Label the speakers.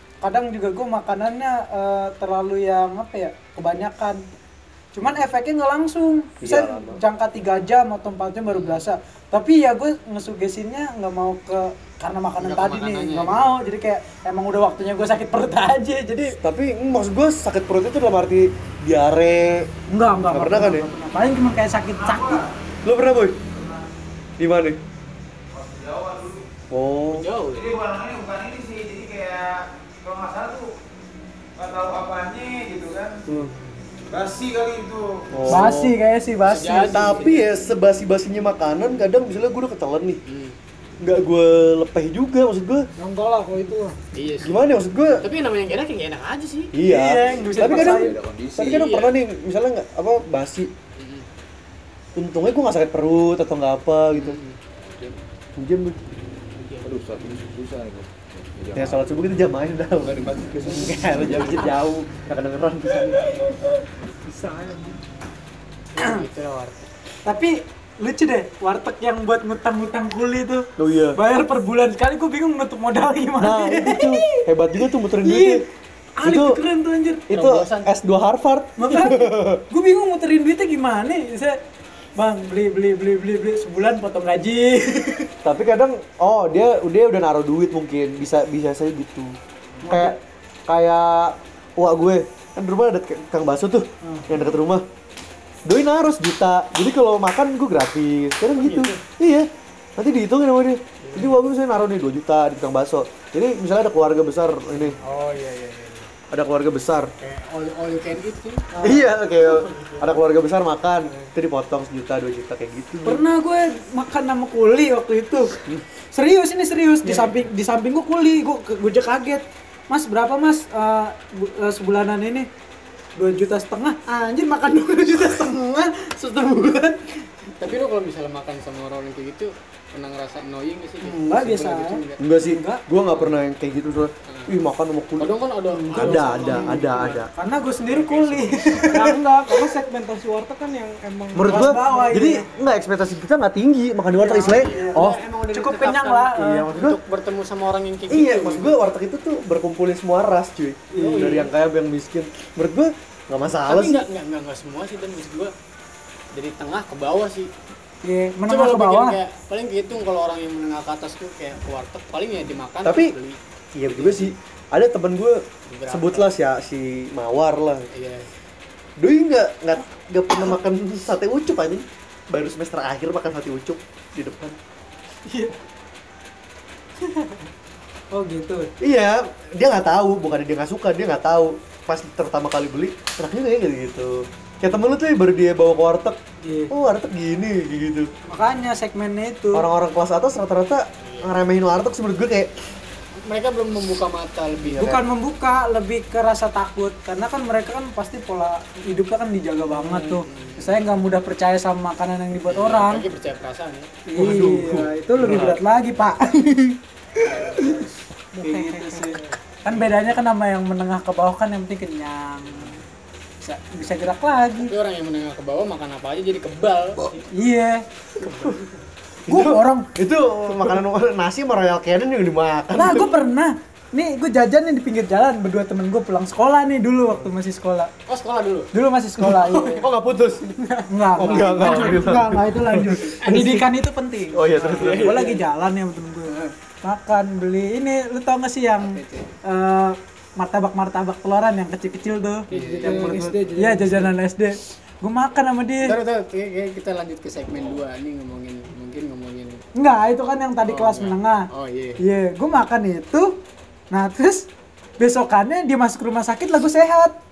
Speaker 1: Kadang juga gue makanannya eh, terlalu yang apa ya, kebanyakan. Cuman efeknya nggak langsung. Bisa
Speaker 2: Iya, lama.
Speaker 1: jangka 3 jam atau 4 jam baru berasa. Tapi ya gue ngesugesinya nggak mau ke karena makanan
Speaker 3: Nggak ke
Speaker 1: tadi nih,
Speaker 3: makanannya
Speaker 1: nggak
Speaker 3: ya.
Speaker 1: mau. Jadi kayak emang udah waktunya gue sakit perut aja. Jadi
Speaker 2: Tapi mm, maksud gue sakit perut itu dalam arti diare.
Speaker 1: Enggak, enggak,
Speaker 2: Nggak pernah kan ya? Oh.
Speaker 1: nggak pernah. Paling cuma kayak sakit-sakit.
Speaker 2: Lo pernah boy? Di mana? Oh,
Speaker 3: Jauh ya.
Speaker 4: Jadi warnanya bukan ini sih, jadi kayak kalau nggak salah tuh nggak tahu apaannya gitu kan.
Speaker 2: Hmm.
Speaker 4: Basi kali itu.
Speaker 2: Oh.
Speaker 1: Basi kayaknya sih basi.
Speaker 3: Sejak-
Speaker 2: Tapi ya sebasi-basinya makanan kadang misalnya gue udah ketelan nih. Nggak gue lepeh juga maksud gue.
Speaker 5: Nongkol lah kalau itu.
Speaker 3: Iya sih.
Speaker 2: Gimana ya, maksud gue?
Speaker 3: Tapi yang namanya yang enak yang enak aja sih.
Speaker 2: Iya.
Speaker 1: Iya, yang nggak bisa
Speaker 2: tapi kadang
Speaker 1: dipaksain.
Speaker 2: tapi kadang
Speaker 3: Iya.
Speaker 2: pernah nih misalnya nggak apa basi. Untungnya gue nggak sakit perut atau nggak apa gitu. Jam Boy.
Speaker 6: Aduh, saat ini susah nih. Bos. Ya,
Speaker 2: ya salat subuh kita jam main dah.
Speaker 6: jangan dibantu kesini.
Speaker 2: Kayak lu jam jauh, nggak kedengeran.
Speaker 3: Gitu ya warteg.
Speaker 1: Tapi lucu deh warteg yang buat ngutang-ngutang kuli tuh.
Speaker 2: Oh iya.
Speaker 1: Bayar per bulan sekali gue bingung nutup modal
Speaker 2: Nah,
Speaker 1: gimana.
Speaker 2: itu tuh hebat juga tuh muterin
Speaker 1: Iya.
Speaker 2: duitnya.
Speaker 1: Kali
Speaker 2: Itu-
Speaker 1: itu keren tuh anjir.
Speaker 2: Itu S2 Harvard.
Speaker 1: Makanya gue bingung muterin duitnya gimana. Saya Bang, beli beli beli beli beli sebulan potong gaji.
Speaker 2: tapi kadang oh dia dia udah naruh duit mungkin bisa bisa saya gitu kayak kayak uak gue kan di rumah ada k- kang baso tuh yang deket rumah doi naruh juta jadi kalau makan gue gratis kadang gitu iya nanti dihitungin sama dia jadi uak gue misalnya naruh nih 2 juta di kang baso jadi misalnya ada keluarga besar ini
Speaker 3: Oh iya iya iya.
Speaker 2: ada keluarga besar
Speaker 3: Kayak all, all you can eat tuh.
Speaker 2: iya kayak ada keluarga besar makan itu dipotong sejuta dua juta kayak gitu
Speaker 1: Pernah gue makan sama kuli waktu itu. Serius ini serius di
Speaker 5: Iya.
Speaker 1: samping di samping gue kuli, gue gue aja kaget. Mas berapa mas eh, bu- eh, sebulanan ini? 2 juta setengah, anjir makan 2 juta setengah sebulan
Speaker 3: Tapi lu kalau misalnya makan sama orang yang kayak gitu pernah ngerasa annoying gak sih? Kayak
Speaker 1: Enggak,
Speaker 3: simple
Speaker 1: biasa
Speaker 3: gitu,
Speaker 1: aja.
Speaker 3: enggak?
Speaker 2: enggak sih
Speaker 1: Enggak.
Speaker 2: gue nggak pernah yang kayak gitu soalnya ih makan sama kulit
Speaker 3: Kadang kan ada
Speaker 2: ada ada ada ada
Speaker 1: Karena gue sendiri kuli
Speaker 5: Nah, enggak, karena segmentasi warteg kan yang emang
Speaker 2: menurut
Speaker 1: Kelas
Speaker 2: gua
Speaker 1: bawah
Speaker 2: jadi
Speaker 1: ini.
Speaker 2: nggak ekspektasi kita nggak tinggi makan di warteg istilahnya oh
Speaker 3: Emang udah
Speaker 1: Cukup
Speaker 3: ditetapkan
Speaker 1: kenyang lah.
Speaker 2: iya maksud gua
Speaker 3: Untuk bertemu sama orang yang kayak gitu.
Speaker 2: iya maksud gua warteg itu tuh berkumpulin semua ras cuy dari yang kaya sampai yang miskin menurut gua nggak masalah
Speaker 3: Tapi
Speaker 2: sih
Speaker 3: enggak enggak enggak, enggak semua sih dan maksud gua dari tengah ke bawah sih.
Speaker 1: Iya,
Speaker 3: Coba
Speaker 1: menengah
Speaker 3: lu
Speaker 1: ke
Speaker 3: bikin
Speaker 1: bawah
Speaker 3: Kayak, paling gitu kalau orang yang menengah ke atas tuh kayak ke warteg paling ya dimakan
Speaker 2: Tapi-
Speaker 3: beli.
Speaker 2: iya juga sih ada temen gua
Speaker 3: Berapa?
Speaker 2: sebutlah si si mawar lah
Speaker 3: Iya.
Speaker 2: doi nggak nggak nggak pernah makan sate ucup aja baru semester akhir makan sate ucup di depan
Speaker 1: Iya. Oh gitu
Speaker 2: iya dia nggak tahu bukan dia nggak suka dia nggak tahu pas pertama kali beli enaknya kayak gitu gitu kayak temen lu tuh baru dia bawa ke warteg
Speaker 1: Iya.
Speaker 2: oh warteg gini kayak gitu
Speaker 1: Makanya segmennya itu
Speaker 2: orang-orang kelas atas rata-rata ngeremehin warteg sih menurut gue kayak
Speaker 3: Mereka belum membuka mata lebih.
Speaker 1: Bukan membuka, lebih ke rasa takut Karena kan mereka kan pasti pola hidupnya kan dijaga banget tuh Saya nggak mudah percaya sama makanan yang dibuat orang
Speaker 3: Lagi percaya perasaan ya.
Speaker 1: Iya, itu lebih berat lagi, Pak. Kayak gitu sih. Kan bedanya kan sama yang menengah ke bawah kan yang penting kenyang. Bisa bisa gerak lagi.
Speaker 3: Tapi orang yang menengah ke bawah makan apa aja jadi kebal.
Speaker 1: Iya. Gue orang.
Speaker 2: itu makanan nasi sama royal canin yang dimakan
Speaker 1: Nah, gue pernah. Nih, gue jajan nih di pinggir jalan berdua temen gue pulang sekolah nih dulu waktu masih sekolah.
Speaker 3: Oh sekolah dulu.
Speaker 1: Dulu masih sekolah. Iya.
Speaker 2: oh nggak putus
Speaker 1: Enggak,
Speaker 2: Oh,
Speaker 1: enggak,
Speaker 2: enggak, enggak.
Speaker 1: enggak, enggak, itu lanjut. Pendidikan itu penting.
Speaker 2: oh iya terus terus.
Speaker 1: gue lagi jalan ya sama temen gue makan beli ini lu tau gak sih yang eh, martabak martabak teloran yang kecil kecil tuh
Speaker 3: Iya,
Speaker 1: yang
Speaker 5: jajanan
Speaker 1: mulut-
Speaker 5: SD, jajanan
Speaker 1: iya jajanan SD gue makan sama dia
Speaker 3: Taruh, taruh, kayak- kayak kita lanjut ke segmen 2 nih ngomongin mungkin ngomongin
Speaker 1: Enggak, itu kan yang tadi
Speaker 3: Oh,
Speaker 1: kelas
Speaker 3: enggak.
Speaker 1: menengah.
Speaker 3: Oh, iya.
Speaker 1: Iya, gue makan itu. Nah, terus besokannya dia masuk rumah sakit lah gue sehat.